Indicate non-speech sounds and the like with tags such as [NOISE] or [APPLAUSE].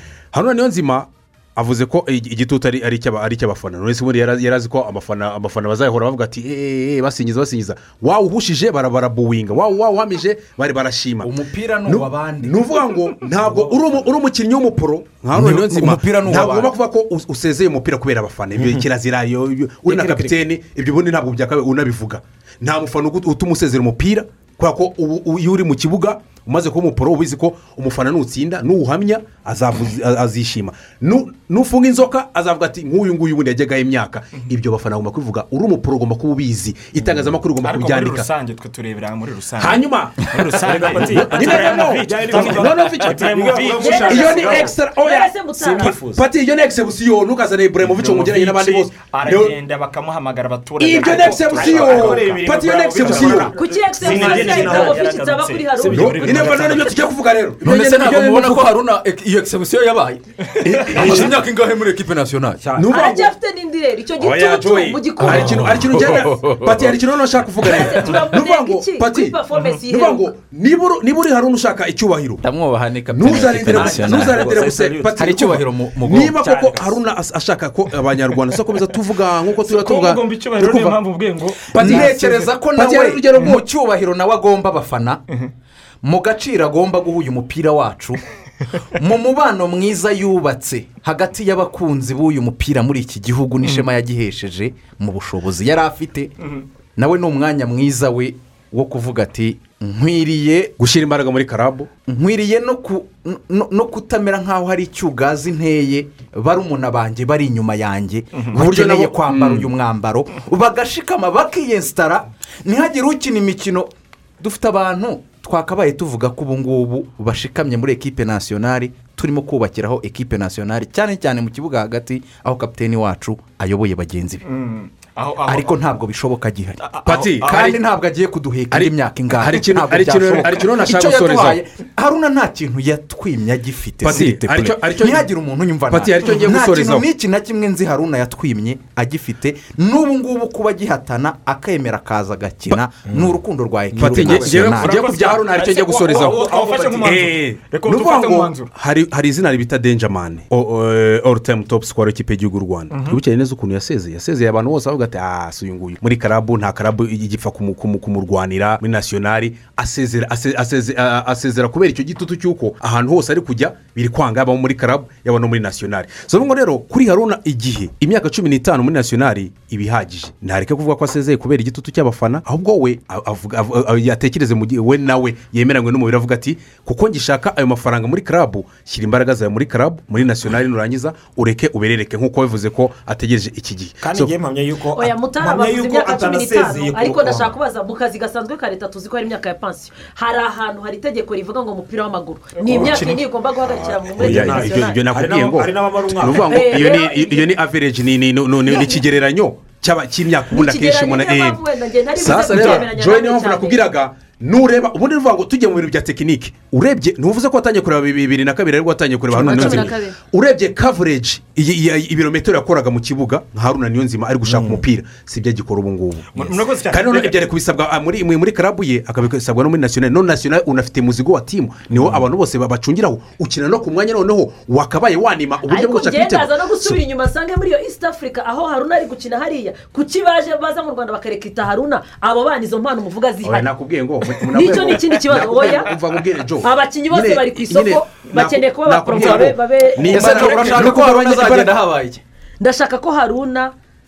Haruna niyo nzima avuze ko igi- igitutu ari ari icy'aba- ari icy'abafana none se ubundi yari azi ko abafana bazahora bavuga ati eee basingiza basingiza. Wawe uhushije bara- barabuwinga wawe wawe uhamije bari barashima. Umupira ni uw'abandi ni ukuvuga ngo ntabwo uri umu- uri umukinnyi w'umuporo ntabwo ugomba kuvuga ko us- usezeye umupira kubera abafana. Ibyo Mhm. kirazira uri na kapitene ibyo ubundi ntabwo byakabaye unabivuga. Nta mufana utuma usezera umupira kubera ko ubu- iyo uri mu kibuga umaze kuba umuporo ubizi ko umufana nutsinda nuwuhamya azishima Nu- nufunga inzoka azavuga ati nk'uyu nguyu ubundi yajyagaho imyaka ibyo bafana bagomba kubivuga uri umuporo ugomba kuba ubizi itangazamakuru rigomba ariko muri kubyandika rusange twe turebera muri rusange hanyuma muri rusange iyo ni ekisitara oya pati iyo ni egisebusiyo ntukazane iburayimovich umugeranye n'abandi bose aragenda bakamuhamagara abaturage ibyo ni egisebusiyo pati iyo ni egisebusiyo kuki egisebusiyo itabofishi itaba kuri haruna niba none ibyo tugiye kuvuga rero none se ntabwo mubona ko haruna ek- iyo egisebusiyo yabaye amaze imyaka ingahe muri ekipe nasiyonari aracyafite n'indi rero icyo oya gitutu joyi mu hari ikintu hari ikintu ugenda pati hari ikintu noneho ushaka kuvuga rero ni ukuvuga ngo pati ni ukuvuga ngo niba uri- haruna ushaka icyubahiro ndamwubaha ni kapitene ntuzarindire gusa pati hari icyubahiro mu bwonko niba koko haruna as- ashaka ko abanyarwanda tuzakomeza tuvuga nk'uko tuba tuvuga mpamvu ubwiye ngo ntekereza ko Pati hari nawe mu cyubahiro nawe agomba abafana mu gaciro agomba guha uyu mupira wacu [LAUGHS] mu mubano mwiza yubatse hagati y'abakunzi b'uyu mupira muri iki gihugu n'ishema yagihesheje mu bushobozi yari afite. Nawe ni umwanya mwiza we wo kuvuga ati nkwiriye gushyira imbaraga muri karabu nkwiriye no ku- no- no kutamera nk'aho hari icyugazi nteye barumuna banjye bari inyuma yanjye buryo bakeneye kwambara Mm. uyu mwambaro bagashikama bakiyesitara ntihagire ukina imikino dufite abantu. Twakabaye tuvuga ko ubu ngubu bashikamye muri ekipe nasiyonari turimo kubakiraho ekipe nasiyonari cyane cyane mu kibuga hagati aho kapiteni wacu ayoboye bagenzi be. Ariko ntabwo bishoboka gihari. Pati, kandi ntabwo agiye kuduheka indi myaka ingahe hari ikintu- Ntabwo hari ikintu- byashoboka. hari ikintu nashaka yaduhaye, haruna nta kintu yatwimye agifite. Ntihagire umuntu unyumva nta. Kintu n'iki na kimwe nzi haruna yatwimye agifite. N'ubu ngubu kuba agihatana akemera akaza agakina. Ni urukundo rwa nge- ngewe ku bya haruna hari icyo ngiye gusorezaho. Eh, ni ukuvuga ngo hari hari izina bita denjamani oru tayimu topu sikoro y'ikipe y'igihugu y'u rwanda. Mhm. twibukire neza ukuntu yasezeye. Yasezeye abantu bose bavuga ati ah si uyu nguyu muri karabu nta karabu igipfa kumu- kumu- kumurwanira. Muri nasiyonari asezera ase- aseze- a- asezera kubera icyo gitutu cy'uko ahantu hose ari kujya biri kwanga yaba muri karabu yaba no muri nasiyonari so rero kuri haruna igihe imyaka cumi n'itanu muri nasiyonari iba ihagije. Ntareke kuvuga ko asezeye kubera igitutu cy'abafana ahubwo we yatekereze mu gihe we nawe yemeranywe n'umubiri avuga ati kuko ngishaka ayo mafaranga muri karabu shyira imbaraga zawe muri karabu muri nasiyonari nurangiza ureke uberereke. Nk'uko wabivuze ko ategereje iki gihe. Kandi ngiye mpamya yuko oya mutara bavuze imyaka cumi n'itanu. ariko ndashaka kubaza mu kazi gasanzwe ka leta tuzi ko hari imyaka ya pansiyo hari ahantu hari itegeko rivuga ngo umupira w'amaguru. Ni imyaka ine igomba guhagarikira mu ibyo nasiyonari ni ukuvuga ngo Eh, iyo ni rero- iyo ni average ni ni- ni- ni- ni ikigereranyo cy'imyaka ubundi akenshi umuntu sasa rero kubyemeranya joy namwe niyo mpamvu nakubwiraga nureba ubundi ruvuga ngo tujye mu bintu bya tekinike urebye ntuvuze ko watangiye kureba bibiri na kabiri ariko watangiye kureba haruna niyonzima. urebye iyi- ibirometero yakoraga mu kibuga nka haruna niyonzima ari gushaka umupira. Si ibyo agikora ubu ngubu. Kandi noneho ibyo ari kubisabwa ah, muri karabu ye akabisabwa no muri nasiyonari none nasiyonari unafite muzigo wa timu niwo abantu bose babacungiraho ukina no ku mwanya noneho wakabaye wanima uburyo ariko bwo gushaka ibitego ndaza no gusubira inyuma asange muri iyo east africa aho haruna ari gukina hariya kuki baje baza mu rwanda bakarekita haruna. Abo bana izo mpano muvuga zihari. Nicyo ni ikindi kibazo, oya. umva nkubwire jo abakinnyi bose bari ku isoko bakeneye kuba ngo babe ndashaka ko haruna